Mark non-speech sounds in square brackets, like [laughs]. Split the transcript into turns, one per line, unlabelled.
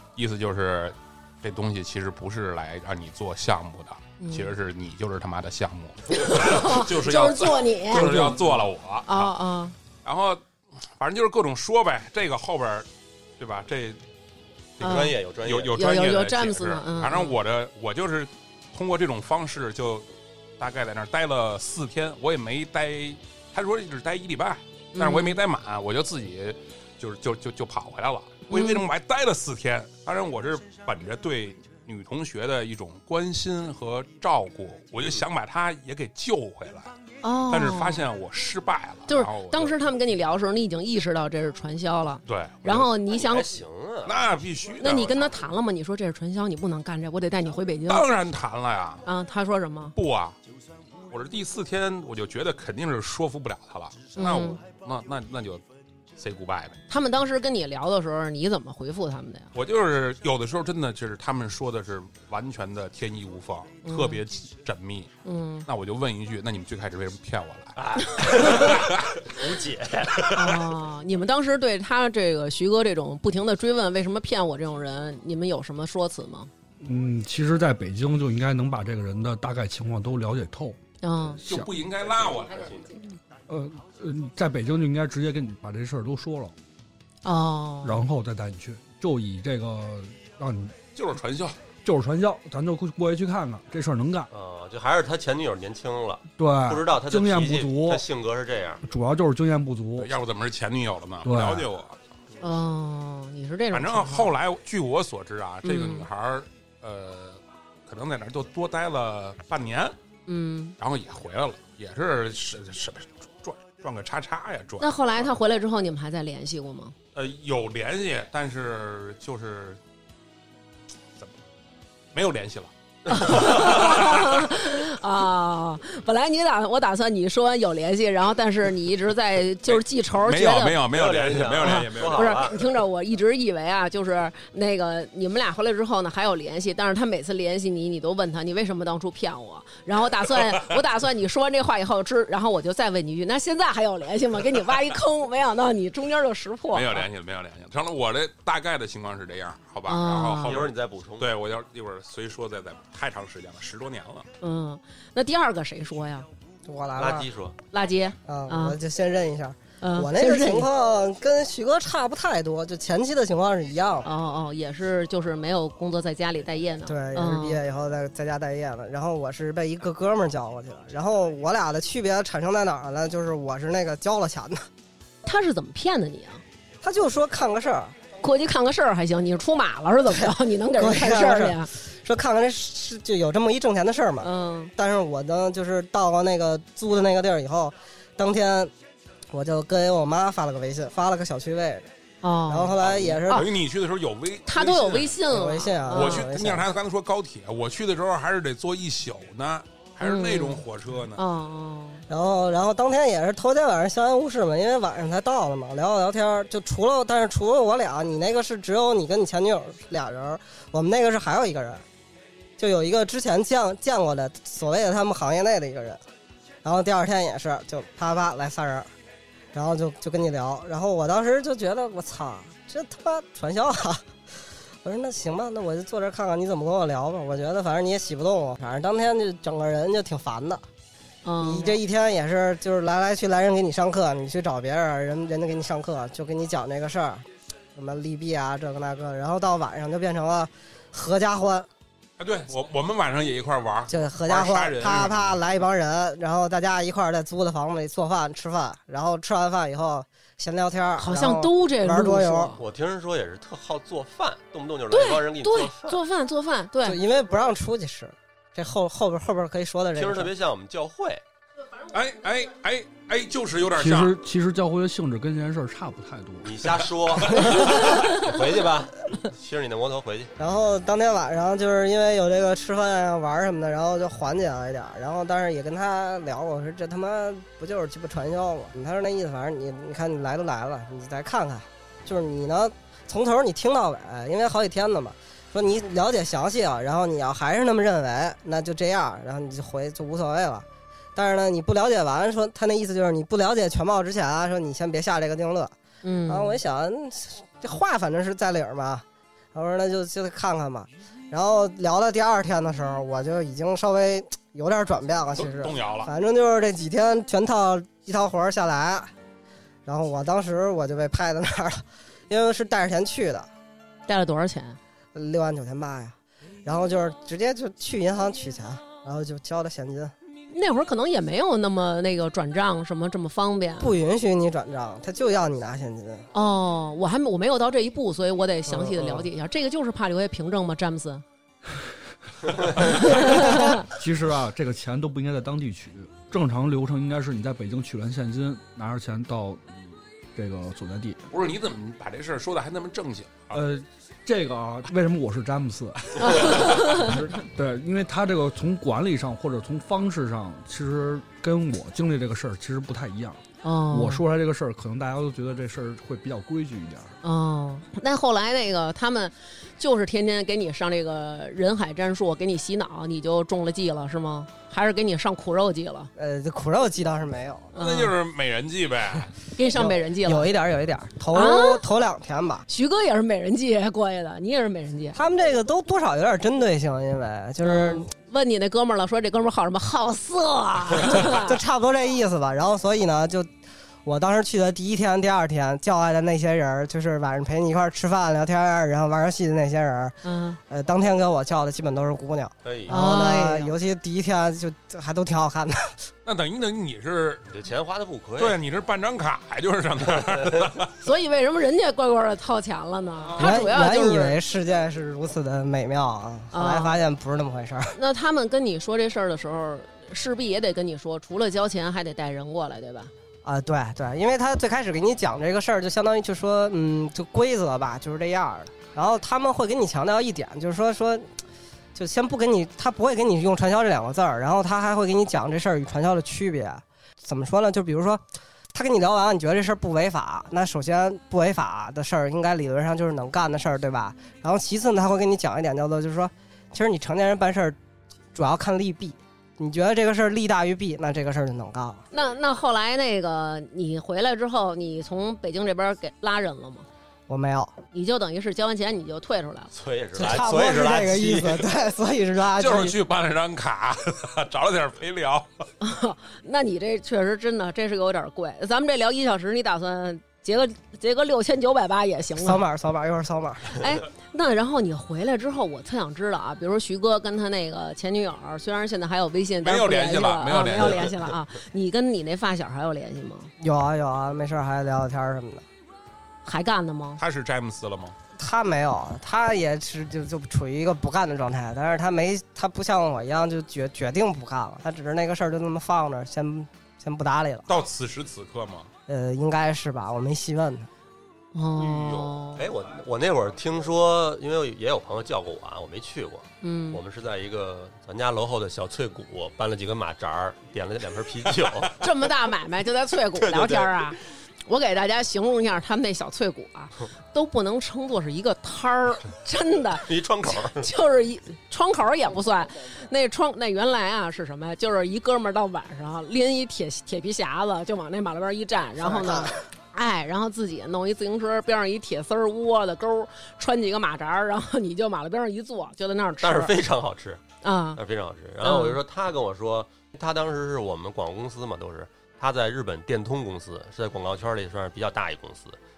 意思就是这东西其实不是来让你做项目的，
嗯
其实是你就是他妈的项
[laughs]
目，
就
就
是
要
是做你啊
[laughs] 就是要做了我
哦
啊、啊！
然后反正就是各种说呗，这个后边儿对吧？这
这专
嗯
业有专业哎
有有
有
专业
有
的
有詹姆
解
斯
释
呢嗯
反
嗯
正我的我就是通过这种方式，就大概在那儿待了四天，我也没待，他说只待一礼拜，
嗯
但是我也没待满，我就自己就是就就就跑回来了。为
嗯
为什么我还待了四天？当然我是本着对女同学的一种关心和照顾，我就想把她也给救回来，
哦，
但是发现我失败了。
就是
然后我
当时他们跟你聊的时候，你已经意识到这是传销了。
对，
然后你想
还，行啊，
那必须的。
那你跟
我
他谈了吗？你说这是传销，你不能干这，我得带你回北京。
当然谈了呀，
啊，他说什么？
不啊，我是第四天我就觉得肯定是说服不了他了，那我
嗯
那那那就 say goodbye 呗。
他们当时跟你聊的时候，你怎么回复他们的呀？
我就是有的时候真的就是他们说的是完全的天衣无缝，
嗯
特别缜密。，
嗯
[laughs] 那我就问一句，那你们最开始为什么骗我来？
无解。
哦，你们当时对他这个徐哥这种不停的追问为什么骗我这种人，你们有什么说辞吗？
嗯，其实在北京就应该能把这个人的大概情况都了解透。
嗯
就不应该拉我来。
呃，呃在北京就应该直接跟你把这事儿都说了，
哦，
然后再带你去，就以这个让你
就是传销，
就是传销，咱就过过去去看看这事儿能干。
啊，就还是他前女友年轻了，
对，
啊
不知道他的
经验
脾气
不足
他性格是这样。
主要就是经验不足。
要不怎么是前女友了呢？
对
了解我。
哦，你是这种
反
情
正
况，
后来据我所知啊，这个
嗯
女孩儿呃，可能在那儿就多待了半年，
嗯，
然后也回来了，也是是是转转个叉叉呀转。
那后来他回来之后，你们还在联系过
[laughs]
吗？
呃有联系，但是就是怎么没有联系了。
啊，本来你打我打算你说完有联系，然后但是你一直在就是记仇，
没
觉
有
得
没有没有联系，没有联系，没有
啊说好
联
不是
了，
你听着，我一直以为啊，就是那个你们俩回来之后呢还有联系，但是他每次联系你，你都问他你为什么当初骗我，然后打算我打算你说完这话以后知，然后我就再问你一句，那现在还有联系吗？给你挖一坑，没想到你中间就识
系，
破，
没有联系了，没有联系了。成了我的大概的情况是这样，好吧？
啊
然后后
一会儿
边
你再补充。，
对我要一会儿随说再再太长时间了，十多年了。
嗯，那第二个谁说呀？
我来
垃
了
圾说，
垃圾，啊
啊，我就先认一下，
嗯，
我那个
真是
情况跟徐哥差不太多，就前期的情况是一样的。
哦哦，也是，就是没有工作，在家里待业呢。
对，也是
嗯
毕业以后在在家待业了。然后我是被一个哥们儿叫过去的。然后我俩的区别产生在哪儿呢？就是我是那个交了钱的，
他是怎么骗的你啊？
他就说看个事儿，
过去看个事儿还行，你是出马了是怎么
[laughs]
着？你能给人看事儿去啊？
说看看这是就有这么一挣钱的事儿嘛。
嗯
但是我呢，就是到了那个租的那个地儿以后，当天我就跟我妈发了个微信，发了个小区位置。
哦，
然后后来也是
啊
等于你去的时候有微，
他都有
微
微
信。
信了，
有微信啊
嗯
我去
有微，信
你想他刚才说高铁，我去的时候还是得坐一宿呢，还是那种火车
嗯
呢。
哦
然后，然后当天也是头天晚上相安无事嘛，因为晚上才到了嘛，聊了聊天儿，就除了但是除了我俩，你那个是只有你跟你前女友俩人儿，我们那个是还有一个人，就有一个之前见见过的所谓的他们行业内的一个人，然后第二天也是就啪啪来仨人儿，然后就就跟你聊，然后我当时就觉得我操，这他妈传销啊！我说那行吧，那我就坐这儿看看你怎么跟我聊吧。我觉得反正你也洗不动我，反正当天就整个人就挺烦的。
哦，
你这一天也是，就是来来去来人给你上课，你去找别人，人人家给你上课，就给你讲这个事儿，什么利弊啊，这个那个，然后到晚上就变成了合家欢，
啊，对我我们晚上也一块玩儿，
就是合家
玩杀
欢，
人
啪
是吧
啪来一帮人，然后大家一块儿在租的房子里做饭吃饭，然后吃完饭以后闲聊天儿，
好
然
像
后
都这
玩
路
桌
数
啊
游
我听人说也是特好做饭，动不动就是来一帮人给你做
对，
饭，
做饭做饭，
就
对，
因为不让出去吃，这后后边后边可以说的这
听
个
着
事
特
儿，
别像我们教会。
[laughs] 哎哎哎哎，就是有点
其
像。
实其实教会的性质跟这件事儿差不太多。
你瞎
[laughs]
说，你回去吧，骑着你的摩托回去。
然后当天晚上就是因为有这个吃饭啊、玩儿什么的，然后就缓解了一点儿。然后但是也跟他聊过，我说这他妈不就是鸡巴传销吗？他说那意思，反正你你看你来都来了，你再看看，就是你呢从头你听到尾，因为好几天呢嘛。说你了解详细啊，然后你要还是那么认为，那就这样，然后你就回就无所谓了。但是呢，你不了解完，说他那意思就是你不了解全貌之前啊，说你先别下这个定论。
嗯，
然后我一想，嗯这话反正是在理儿嘛，我说那就就看看吧。然后聊到第二天的时候，我就已经稍微有点转变了，其
动
实，
动摇了，
反正就是这几天全套一套活儿下来，然后我当时我就被派到那儿了，因为是带着钱去的，
带了多少钱？
六万九千八呀，然后就是直接就去银行取钱，然后就交了现金，
那会儿可能也没有那么那个转账什么这么方便。
不允许你转账，他就要你拿现金。
哦，我还没我没有到这一步，所以我得详细
嗯
的了解一下。这个就是怕留下凭证吗，詹姆斯？
其实啊，这个钱都不应该在当地取，正常流程应该是你在北京取完现金，拿着钱到你这个所在地。
不是？你怎么把这事儿说的还那么正经啊？
呃，这个啊，为什么我是詹姆斯？ [laughs] 对，因为他这个从管理上或者从方式上，其实跟我经历这个事儿其实不太一样。
哦，
我说出来这个事儿，可能大家都觉得这事儿会比较规矩一点儿。
哦，但后来那个他们就是天天给你上这个人海战术，给你洗脑，你就中了计了是吗？还是给你上苦肉计了？
呃，这苦肉计倒是没有，
嗯
那就是美人计呗。
给你上美人计了。
有一点儿有一点儿，头、
啊
头两天吧，
徐哥也是美人计过去的，你也是美人计。
他们这个都多少有点针对性，因为就是
问你那哥们儿了，说这哥们儿好什么？好色、啊，
就差不多这意思吧。然后所以呢，就我当时去的第一天、第二天，叫来的那些人儿，就是晚上陪你一块儿吃饭、聊天儿，然后玩游戏的那些人儿，
嗯，
呃，当天给我叫的基本都是姑娘。
哎，
啊
然后
哎
呢，
呀
尤其第一天就就还都挺好看的。
那等于等于你是
你这钱花的不亏。
对，啊你是办张卡，就是上那儿。
所以为什么人家乖乖的掏钱了呢？他
原
主要就
原以
是
为世界是如此的美妙啊，后来
啊
发现不是那么回事儿。
那他们跟你说这事儿的时候，势必也得跟你说，除了交钱还得带人过来，对吧？
啊，对对，因为他最开始给你讲这个事儿，就相当于就说，嗯，就规则吧，就是这样儿的。然后他们会给你强调一点，就是说说，就先不跟你，他不会给你用传销这两个字儿，然后他还会给你讲这事儿与传销的区别。怎么说呢？就比如说，他跟你聊完，你觉得这事儿不违法，那首先不违法的事儿，应该理论上就是能干的事儿，对吧？然后其次呢，他会跟你讲一点叫做，就是说，其实你成年人办事儿，主要看利弊。你觉得这个事儿利大于弊，那这个事儿就能干了。
那那后来那个你回来之后，你从北京这边给拉人了吗？
我没有。
你就等于是交完钱你就退出来了。
所以是
就
垃
差
圾，
不多
所以
是
垃
这个意
[laughs]
思，
圾。
对，所以是垃圾。
就是去办了张卡，找了点陪聊。
那你这确实真的，这是有点贵。咱们这聊一小时，你打算结个结个六千九百八也行啊
扫
了。
码，扫码，一会儿扫码。
哎，那然后你回来之后，我特想知道啊，比如说徐哥跟他那个前女友，虽然现在还有微信，但是
没有
不
联系了
了，
没有
啊
联系
没有
了
联系了啊。你跟你那发小还有联系吗？
有啊有啊，没事儿还聊聊天儿什么的。
还干呢吗？
他是詹姆斯了吗？
他没有，他也是就就处于一个不干的状态，但是他没，他不像我一样就决决定不干了，他只是那个事儿就那么放着，先先不搭理了。
到此时此刻吗？
呃，应该是吧，我没细问他。
哦，
嗯
哎，我我那会儿听说，因为也有朋友叫过我啊，我没去过。
嗯
我，们是在一个咱家楼后的小翠谷搬了几个马扎儿，点了两瓶啤酒。 [laughs]
这么大买卖就在
[laughs]
翠谷
对对对
聊天啊。我给大家形容一下他们那小翠谷
[laughs]
啊，都不能称作是一个摊儿，真的
一窗口，
[laughs] 就是一窗口儿也不算，那窗那原来啊是什么呀？就是一哥们儿到晚上拎一铁铁皮匣子就往那马路边儿一站，然后呢。 [laughs] 哎，然后自己弄一自行车，边上一铁丝儿窝的钩儿，穿几个马扎儿，然后你就马路边上一坐，就在那儿吃
但是非常好吃，
啊
但是非常好吃。然后我就说，他跟我说，他当时是我们广告公司嘛，都是他在日本电通公司，是在广告圈里算是比较大一公司，